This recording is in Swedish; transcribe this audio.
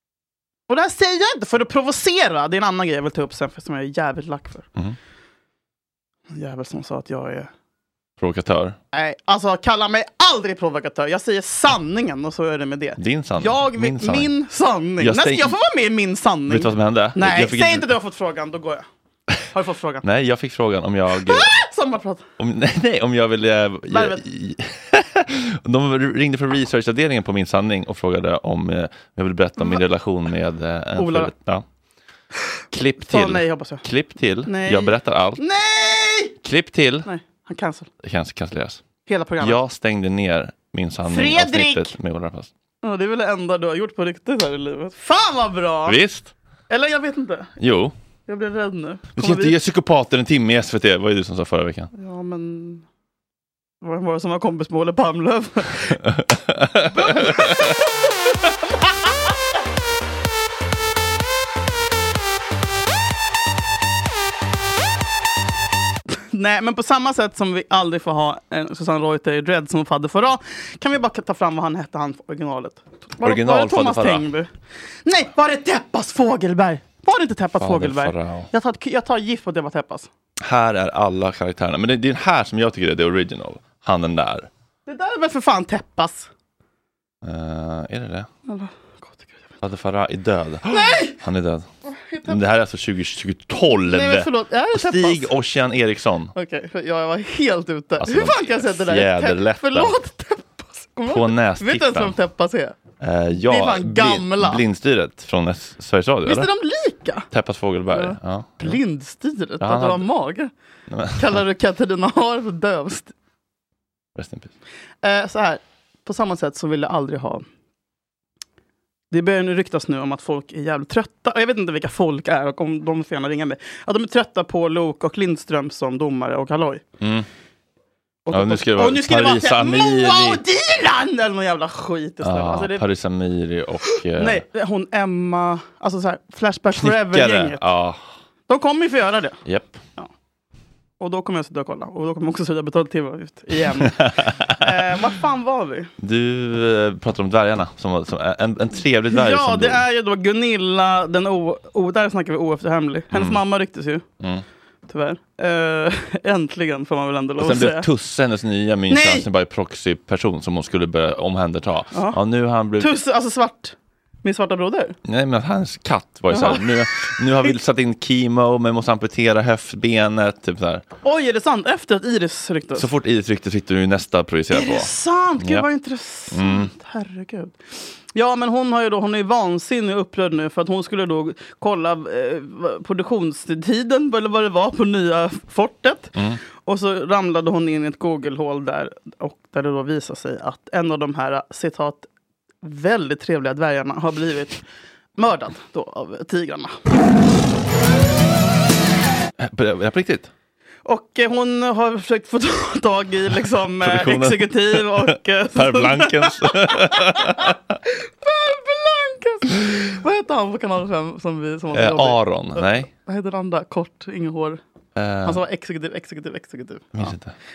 Och det här säger jag inte för att provocera. Det är en annan grej jag vill ta upp sen, för som jag är jävligt lack för. Mhm. En jävel som sa att jag är... Provokatör. Nej, alltså kalla mig aldrig provokatör. Jag säger sanningen och så är det med det. Din sanning. Jag, min, Min sanning. Min sanning. Jag Jag, säger- jag får vara med i min sanning. Vet du vad som hände? Nej, Jag fick säg inte du har fått frågan, då går jag. Har du fått frågan? Ah! Nej, jag fick frågan om jag... Samma prat. Om, nej, nej, om jag ville... Jag, Larvet. de ringde från researchavdelningen på Min sanning och frågade om eh, jag ville berätta om min relation med... Eh, en Ola. förut- Ja. Klipp Så till. nej, hoppas jag. Klipp till. Nej. Jag berättar allt. Nej! Klipp till. Nej, han cancel. Det kan cancelleras. Hela programmet. Jag stängde ner Min sanning Fredrik! avsnittet med Ola Rapace. Ja, det är väl det enda du har gjort på riktigt här i livet. Fan vad bra! Visst? Eller jag vet inte. Jo. Jag blir rädd nu. Du ska Kommer inte ge psykopater en timme i SVT. Vad är du som sa förra veckan? Ja, men... Vad var det som var kompis med Olle Palmlöf? Nej, men på samma sätt som vi aldrig får ha en Susanne Reuter i Dread som fadder förra, kan vi bara ta fram vad han hette, han originalet. Var, Original var det Thomas Fadde Farah. Tengby? Nej, var det Teppas Fågelberg? Var det inte Teppas Fadde Fågelberg? Farah. Jag tar, jag tar gift på att det var Teppas. Här är alla karaktärerna. Men det, det är den här som jag tycker är the original. Han den där. Det där är väl för fan Teppas? Eh, är det det? Eller, gott gud, jag vet Fader Farah är död. Nej! Han är död. Men det här är alltså 2012. inte. Nej men förlåt, är det Och Stig Teppas? Ossian Eriksson Okej, för jag var helt ute. Alltså, Hur de fan kan jag säga det där? fjäderlättar. Te- Förlåt Teppas. Kommer på du ihåg- Vet du ens nästippan. vem Teppas är? Eh, ja, Det är fan Bli- gamla. blindstyret från S- Sveriges Radio. Visst är Eller? de lika? Teppas Fågelberg. Ja. Blindstyret, Ja, att du har han- mage. Kallar du Katarina Har för dövst? Rest in peace. Eh, så här, på samma sätt så vill jag aldrig ha... Det börjar nu ryktas nu om att folk är jävligt trötta. Och jag vet inte vilka folk är och om de får gärna ringa mig. Att de är trötta på Lok och Lindström som domare och Halloj. Mm. Ja, nu ska det vara Och nu ska det vara Paris såhär, Amiri. Moa och Dilan! Eller någon jävla skit. Ja, istället. alltså det, Paris Amiri och... eh, nej, hon Emma, alltså såhär, Flashback Snickare. Forever-gänget. Ja, De kommer ju få göra det. japp. Och då kommer jag sitta och kolla. Och då kommer också Frida betala tv-avgift. Igen. eh, vad fan var vi? Du eh, pratar om dvärgarna, som, var- som, en, en trevlig dvärg Ja, som det dog. är ju då Gunilla, den o, o, där snackar vi oefterhämlig. Hennes Mm. mamma rycktes ju. Tyvärr. Eh, äntligen får man väl ändå lov Och sen att blev säga. Tusse hennes nya Nej! minsann bara proxyperson som hon skulle börja omhänderta. Ja. nu har han blivit... Tusse, alltså svart. Min svarta broder. Nej men hans katt var ju såhär, nu, nu har vi satt in chemo men måste amputera höftbenet. Typ så, här. Oj, är det sant? Efter att Iris rycktes? så fort Iris ryktet fick du ju nästa projicerad Är på. det sant? Gud Ja. Mm. vad intressant. Herregud. Ja men hon har ju då, hon är ju vansinnig och upprörd nu för att hon skulle då kolla eh, produktionstiden eller vad det var på nya fortet. Mm. Och så ramlade hon in i ett googlehål där och där det då visar sig att en av de här citat väldigt trevliga dvärgarna har blivit mördad då av tigrarna. Äh, På, ja, på riktigt? Och eh, hon har försökt få tag i liksom eh, Produktionen. exekutiv och eh, Per Blankens? Blankas! Vad heter han på kanal 5 som vi som var så eh, jobbig? Aron? Nej? Vad heter den andra? Kort, inget hår. Eh, Han som var exekutiv, exekutiv, exekutiv. minns inte.